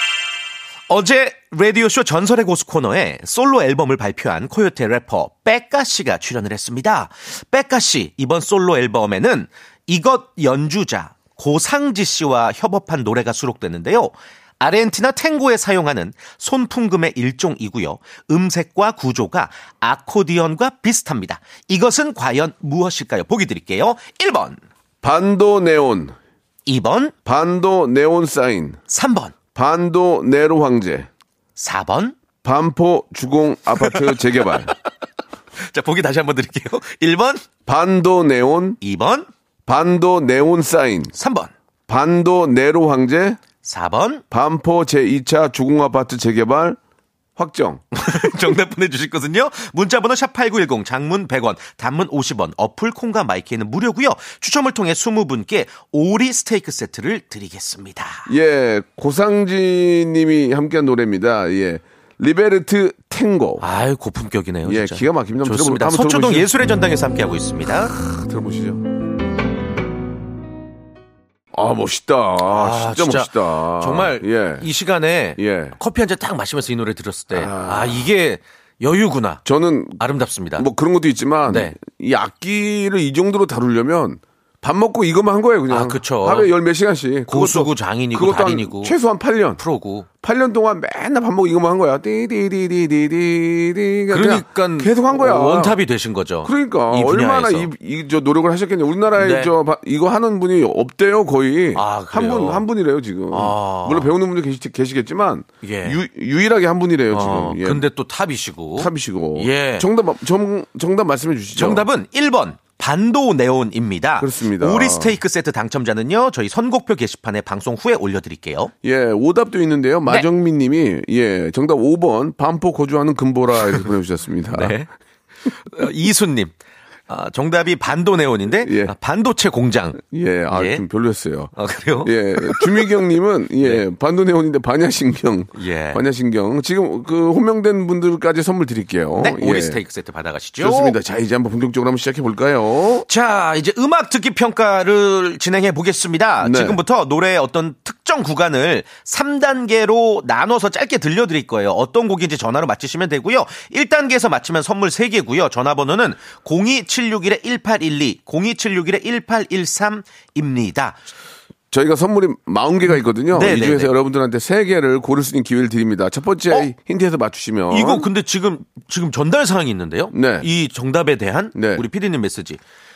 어제 라디오쇼 전설의 고수 코너에 솔로 앨범을 발표한 코요태 래퍼 백가 씨가 출연을 했습니다. 백가 씨 이번 솔로 앨범에는 이것 연주자 고상지 씨와 협업한 노래가 수록됐는데요. 아르헨티나 탱고에 사용하는 손풍금의 일종이고요. 음색과 구조가 아코디언과 비슷합니다. 이것은 과연 무엇일까요? 보기 드릴게요. 1번, 반도 네온, 2번, 반도 네온 사인, 3번, 반도 네로 황제, 4번. 반포 주공 아파트 재개발, 자, 보기 다시 한번 드릴게요. 1번, 반도 네온, 2번, 반도 네온 사인, 3번, 반도 네로 황제, 4번. 반포 제2차 주공 아파트 재개발 확정. 정답 보내주실 것은요. 문자번호 샵8910 장문 100원, 단문 50원, 어플 콩과 마이키는 무료고요 추첨을 통해 20분께 오리 스테이크 세트를 드리겠습니다. 예, 고상지 님이 함께한 노래입니다. 예. 리베르트 탱고. 아유, 고품격이네요. 예, 진짜. 기가 막힙니다. 한번 좋습니다. 들어보- 한번 서초동 들어보시죠. 음. 예술의 전당에서 함께하고 있습니다. 들어보시죠. 아, 멋있다. 아, 진짜, 멋있다. 정말 예. 이 시간에 예. 커피 한 잔 딱 마시면서 이 노래 들었을 때, 아 이게 여유구나. 저는 아름답습니다. 뭐 그런 것도 있지만 네. 이 악기를 이 정도로 다루려면 밥 먹고 이것만 한 거예요, 그냥. 아, 그쵸. 하루에 열 몇 시간씩. 고수고 장인이고 그것도 한 달인이고. 최소한 8년. 프로고. 8년 동안 맨날 밥 먹고 이것만 한 거야. 띠디디디디디. 그러니까 계속 한 거야. 원탑이 되신 거죠. 그러니까 이 얼마나 분야에서. 이저 노력을 하셨겠냐. 우리나라에 네. 저 바- 이거 하는 분이 없대요 거의 아, 한 그래요? 분 한 분이래요 지금. 아. 물론 배우는 분들 계시, 계시겠지만 예. 유, 일하게한 분이래요 지금. 어, 예. 근데 또 탑이시고. 탑이시고. 예. 정답 정, 정답 말씀해 주시죠. 정답은 1번. 반도 네온입니다. 그렇습니다. 오리 스테이크 세트 당첨자는요, 저희 선곡표 게시판에 방송 후에 올려드릴게요. 예, 오답도 있는데요. 네. 마정민 님이 예, 정답 5번 반포 거주하는 금보라 이렇게 보내 주셨습니다. 네. 어, 이수님. 아, 정답이 반도 네온인데, 예. 아, 반도체 공장. 예, 아, 예. 좀 별로였어요. 아, 그래요? 예, 주미경님은 예 반도네온인데 반야신경, 예. 반야신경 지금 그 호명된 분들까지 선물 드릴게요. 네, 오리 예. 스테이크 세트 받아가시죠. 좋습니다. 자 이제 한번 본격적으로 한번 시작해 볼까요? 자, 이제 음악 듣기 평가를 진행해 보겠습니다. 네. 지금부터 노래의 어떤 특정 구간을 3단계로 나눠서 짧게 들려드릴 거예요. 어떤 곡인지 전화로 맞히시면 되고요. 1단계에서 맞히면 선물 3개고요. 전화번호는 02761-1812, 02761-1813입니다. 저희가 선물이 40개가 있거든요. 네, 이 네, 중에서 네. 여러분들한테 세개를 고를 수 있는 기회를 드립니다. 첫 번째 어? 힌트에서 맞추시면 이거 근데 지금, 지금 전달 사항이 있는데요. 어? 네. 이 정답에 대한 네. 우리 피디님 메시지.